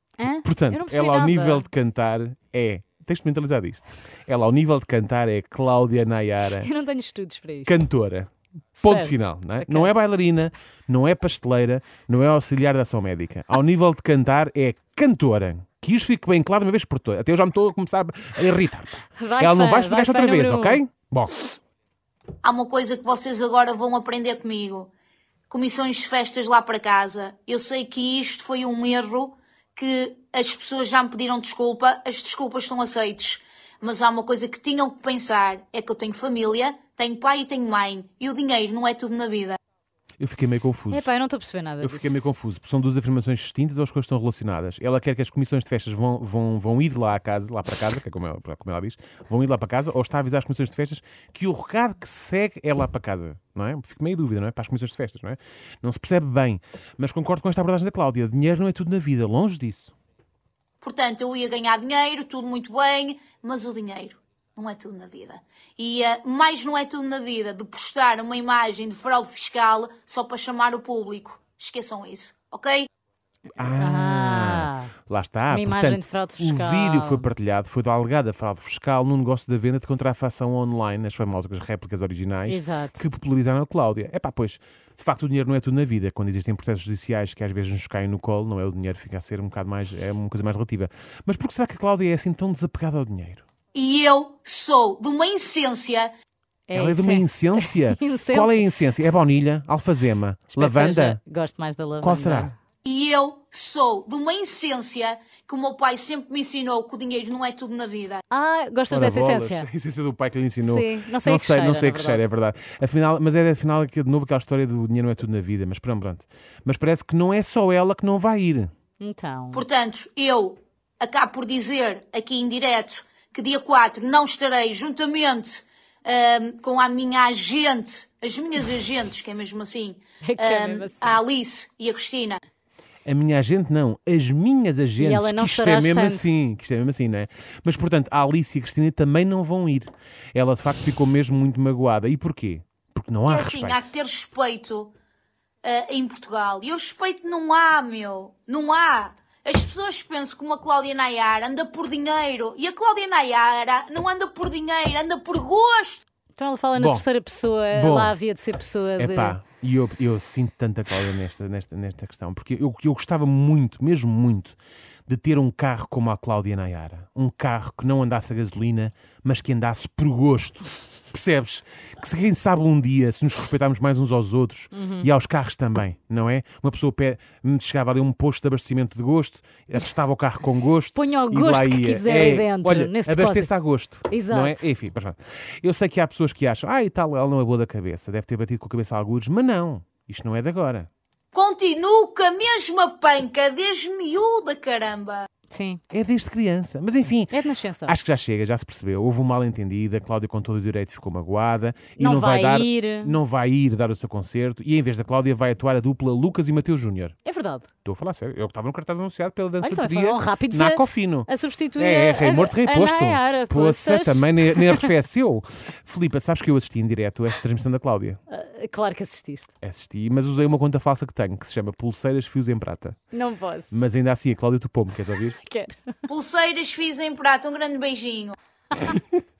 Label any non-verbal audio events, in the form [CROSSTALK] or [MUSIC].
Hã? Eu não Portanto, percebi ela ao nada. nível de cantar é. Tens de mentalizar disto. Ela ao nível de cantar é Cláudia Nayara, [LAUGHS] Eu não tenho estudos para isto. cantora. Ponto Certo. final. Não é? Ok. não é bailarina, não é pasteleira, não é auxiliar de ação médica. Ao nível de cantar, é cantora. Que isto fique bem claro de uma vez por todas. Até eu já me estou a começar a irritar. pá. Vai, Ela fã, não vai explicar vai, isto fã outra vez, número um. ok? Bom, Há uma coisa que vocês agora vão aprender comigo. Comissões de festas lá para casa. Eu sei que isto foi um erro, que as pessoas já me pediram desculpa, as desculpas estão aceites. Mas há uma coisa que tinham que pensar, é que eu tenho família, tenho pai e tenho mãe, e o dinheiro não é tudo na vida. eu fiquei meio confuso. Epá, eu não estou a perceber nada Eu disso. fiquei meio confuso, porque são duas afirmações distintas ou as coisas estão relacionadas. Ela quer que as comissões de festas vão, vão, vão ir lá, à casa, lá para casa, que é como ela, como ela diz, vão ir lá para casa, ou está a avisar as comissões de festas que o recado que segue é lá para casa, não é? Fico meio em dúvida, não é? Para as comissões de festas, não é? Não se percebe bem, mas concordo com esta abordagem da Cláudia. Dinheiro não é tudo na vida, longe disso. Portanto, eu ia ganhar dinheiro, tudo muito bem, mas o dinheiro não é tudo na vida. E eh, mais não é tudo na vida de postar uma imagem de fraude fiscal só para chamar o público. Esqueçam isso, ok? Ah. Lá está. Uma imagem de fraude fiscal. O vídeo que foi partilhado foi da alegada fraude fiscal no negócio da venda de contrafação online, as famosas réplicas originais Exato. que popularizaram a Cláudia. É pá, pois, de facto o dinheiro não é tudo na vida. Quando existem processos judiciais que às vezes nos caem no colo, não é o dinheiro, fica a ser um bocado mais, é uma coisa mais relativa. Mas por que será que a Cláudia é assim tão desapegada ao dinheiro? E eu sou de uma essência Ela é de uma isso, incência. [LAUGHS] Incência. Qual é a incência? É baunilha, alfazema, Espero que lavanda? seja- Gosto mais da lavanda. Qual será? E eu sou de uma essência que o meu pai sempre me ensinou que o dinheiro não é tudo na vida. Ah, gostas Ora, dessa bolas, essência? [LAUGHS] A essência do pai que lhe ensinou. Sim, não sei a que não sei, cheira, não sei a na que cheira, é verdade. Afinal, mas é afinal aqui, de novo aquela história do dinheiro não é tudo na vida, mas pronto, pronto. Mas parece que não é só ela que não vai ir. Então. Portanto, eu acabo por dizer aqui em direto que dia 4 não estarei juntamente ahm, com a minha agente, as minhas agentes, que é mesmo assim, [LAUGHS] É que é ahm, mesmo assim. a Alice e a Cristina. A minha agente não, as minhas agentes. ela não que isto estará é mesmo estando. assim, que isto é mesmo assim, não é? Mas portanto, a Alice e a Cristina também não vão ir. Ela de facto ficou mesmo muito magoada. E porquê? Porque não há é assim, respeito. há que ter respeito ah, em Portugal. E o respeito não há, meu. Não há. As pessoas pensam que uma Cláudia Nayara anda por dinheiro. E a Cláudia Nayara não anda por dinheiro, anda por gosto. Então ele fala na Bom. terceira pessoa, Bom. lá havia de ser pessoa de. Epá, e eu, eu sinto tanta Cláudia nesta, nesta, nesta questão, porque eu, eu gostava muito, mesmo muito, de ter um carro como a Cláudia Nayara. Um carro que não andasse a gasolina, mas que andasse por gosto. Percebes? Que se quem sabe um dia, se nos respeitarmos mais uns aos outros e aos carros também, não é? Uma pessoa pe- chegava ali a um posto de abastecimento de gosto, atestava o carro com gosto. Ponha o e lá gosto que ia. quiser É, aí dentro, Olha, nesse depósito. abasteça a gosto. Exato. Não é? Enfim, mas pronto. eu sei que há pessoas que acham, ah, e tal, ela não é boa da cabeça, deve ter batido com a cabeça a algures, mas não, isto não é de agora. Continuo com a mesma panca desde miúda, caramba. Sim, É desde criança. Mas enfim, é de nascença. acho que já chega, já se percebeu. Houve um mal-entendido, a Cláudia com todo o direito ficou magoada e Não não, vai vai, dar, ir. não vai ir dar o seu concerto e em vez da Cláudia vai atuar a dupla Lucas e Mateus Júnior. É verdade. Estou a falar sério, eu que estava no cartaz anunciado pela Olha, dança também pedia foram rápidos na a- Cofino. um A substituir. É, é, rei a, morto, rei a posto. Nayara, Poça, poças. também nem, [LAUGHS] nem arrefeceu. Filipa, sabes que eu assisti em direto a esta transmissão da Cláudia? Ah, Claro que assististe. Assisti, mas usei uma conta falsa que tenho, que se chama Pulseiras Fios em Prata. Não posso. Mas ainda assim, a Cláudia Tupou-me, queres ouvir? Quero. Pulseiras fiz em prato, um grande beijinho.